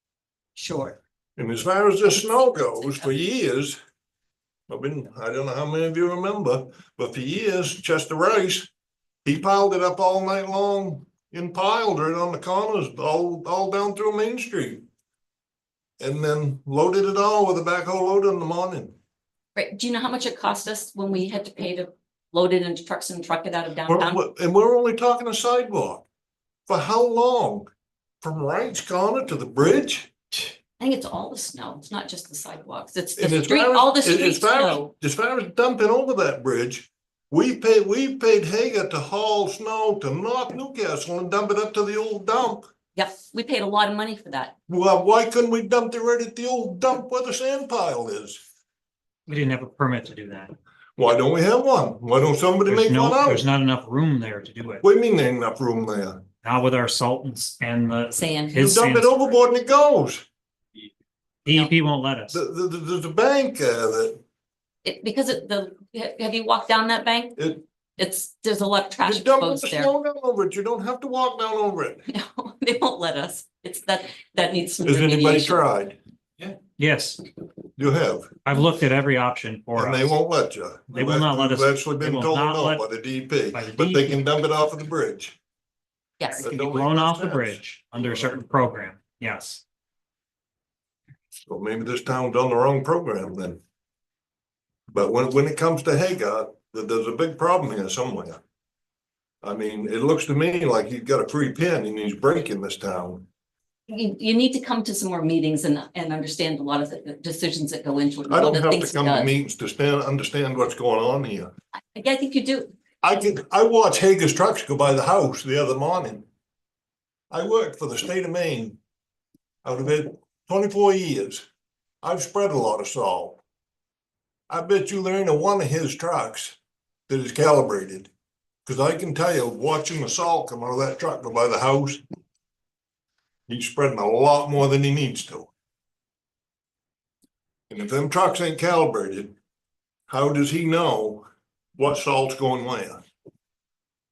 Sure. And as far as the snow goes, for years, I've been, I don't know how many of you remember, but for years, Chester Rice, he piled it up all night long and piled it on the corners, all, all down through Main Street. And then loaded it all with a backhoe load in the morning. Right, do you know how much it cost us when we had to pay to load it into trucks and truck it out of We're- downtown? we're- And we're only talking a sidewalk. For how long? From Rice Corner to the bridge? I think it's all the snow, it's not just the sidewalks, it's And the as street, far as- all the as- as street far as- snow. As far as dumping over that bridge, we paid, we paid Hager to haul snow to North Newcastle and dump it up to the old dump. Yep, we paid a lot of money for that. Well, why couldn't we dump it right at the old dump where the sand pile is? We didn't have a permit to do that. Why don't we have one? Why don't somebody There's make no- one out? There's not enough room there to do it. What do you mean there ain't enough room there? Not with our sultans and the Sand, You His dump it sand's- overboard and it goes. DEP E won't let us. The, the, the, there's a bank, uh, that, it, because it, the, ha- have you walked down that bank? It- It's, there's a lot of trash you dump the exposed there. snow down over it. You don't have to walk down over it. No, they won't let us, it's that, that needs some Has anybody remediation. tried? Yes, You have. I've looked at every option for And they us. won't let you. They will not let us- You've actually they been will told not no let- by the by the DP, but they DEP. can dump it off of the bridge. Yes, It can be Don't make blown no off the sense. bridge under a certain program. Yes. So maybe this town's on the wrong program then. But when, when it comes to Hagot, th- there's a big problem here somewhere. I mean, it looks to me like he's got a free pin and he's breaking this town. you, you need to come to some more meetings and, and understand a lot of the- the decisions that go into it. and I all don't the have to things it come to does. meetings to stand, understand what's going on here. Yeah, I think you do, I can, I watched Hager's trucks go by the house the other morning. I worked for the state of Maine. Out of it, twenty-four years. I've spread a lot of salt. I bet you there ain't a one of his trucks that is calibrated. Cause I can tell you, watching the salt come out of that truck go by the house. He's spreading a lot more than he needs to. And if them trucks ain't calibrated, how does he know what salt's going where?